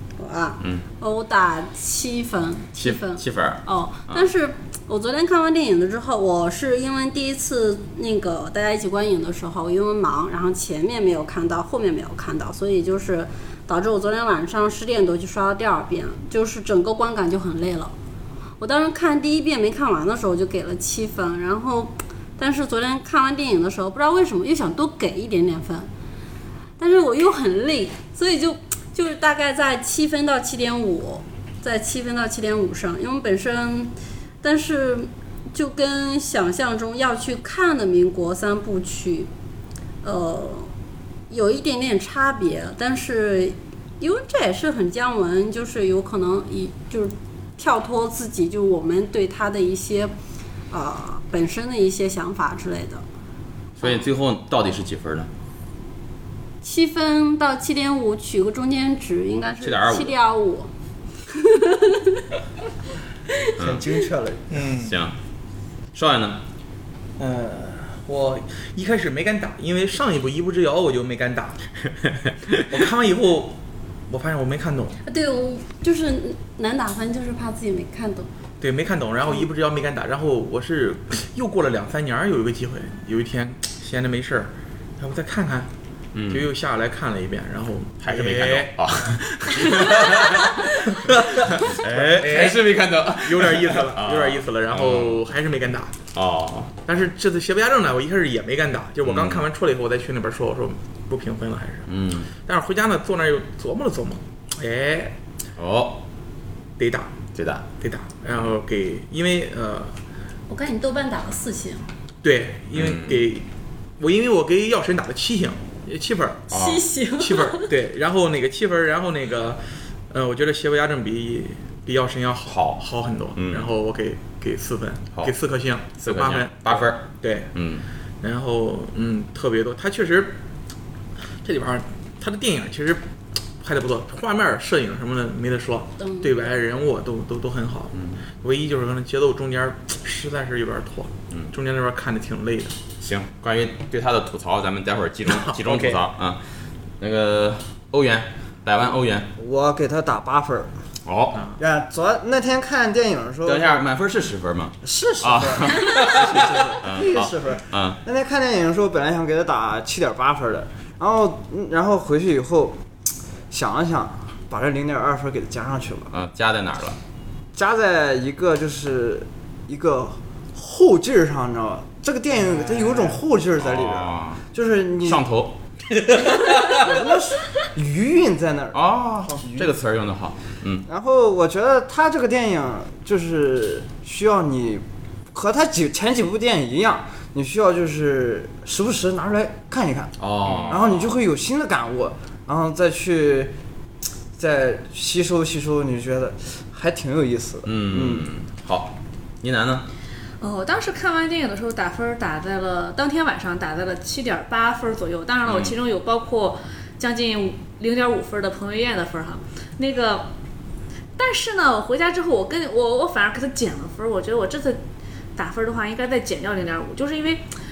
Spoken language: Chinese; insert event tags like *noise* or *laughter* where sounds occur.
啊，嗯，我打七分，七分，七分啊儿，哦，但是我昨天看完电影了之后，我是因为第一次那个大家一起观影的时候，因为忙，然后前面没有看到，后面没有看到，所以就是导致我昨天晚上十点多去刷了第二遍，就是整个观感就很累了。我当时看第一遍没看完的时候，我就给了七分，然后但是昨天看完电影的时候，不知道为什么又想多给一点点分，但是我又很累，所以就就是大概在七分到七点五，在七分到七点五上，因为本身，但是就跟想象中要去看的民国三部曲，呃，有一点点差别，但是因为这也是很姜文，就是有可能以就是跳脱自己，就我们对他的一些呃本身的一些想法之类的。所以最后到底是几分呢？七分到七点五，取个中间值，应该是7.25七点五。很精确了。嗯行，少爷呢？嗯，我一开始没敢打，因为上一部《一步之遥》我就没敢 *laughs* 打。我看完以后，我发现我没看懂，对，我就是难打分，就是怕自己没看懂。对，没看懂。然后《嗯一步之遥》没敢打，然后我是又过了两三年儿有一个机会，有一天闲着没事儿，要不再看看，嗯就又下来看了一遍，然后还是没看 *laughs* 哎懂啊？哎，还是没看懂。有点意思了啊，嗯有点意思了，然后还是没敢打。哦，但是这次邪不压正呢，我一开始也没敢打，就是我刚看完出来以后，我在群里边说，我说不评分了还是。嗯，但是回家呢，坐那儿又琢磨了琢磨，哎，哦，得打对的，得打，然后给，因为呃，我看你豆瓣打了四星，对，因为嗯给、我，因为我给药神打了七星，七分儿，啊七星。七分儿，对，然后那个七分儿，然后那个，呃，我觉得邪不压正比比药神要好好好很多，嗯然后我给给四分好，给四颗星，四八块分钱，，八分儿。对，嗯，然后嗯，特别多。他确实这里边儿他的电影其实拍的不错，画面儿、摄影什么的没得说，嗯对白、人物都都都很好。唯一就是可能节奏中间儿实在是有点儿拖，嗯中间那边儿看着挺累的。行，关于对他的吐槽，咱们待会儿集中集中吐 OK 槽啊。那个欧元，百万欧元。我给他打八分儿。哦，呀，昨那天看电影的时候，等一下，满分是十分吗？是十啊分， *laughs* 是十分，好是十分。啊，那天看电影的时候，本来想给他打七点八分的，然后嗯然后回去以后想了想，把这零点二分给他加上去了，啊，加在哪儿了？加在一个就是一个后劲儿上，你知道吧？这个电影它有一种后劲儿在里边儿，哦就是你上头有那是余韵在那儿。哦，这个词儿用的好。嗯，然后我觉得他这个电影就是需要你和他几前几部电影一样，你需要就是时不时拿出来看一看，哦，然后你就会有新的感悟，然后再去再吸收吸收，你觉得还挺有意思的。嗯，好，倪楠呢？哦，我当时看完电影的时候打分儿打在了当天晚上打在了七点八分儿左右，当然了，我嗯其中有包括将近零点五分儿的彭于晏的分儿哈，那个，但是呢，我回家之后我跟我我反而给他减了分儿，我觉得我这次打分儿的话应该再减掉零点五，就是因为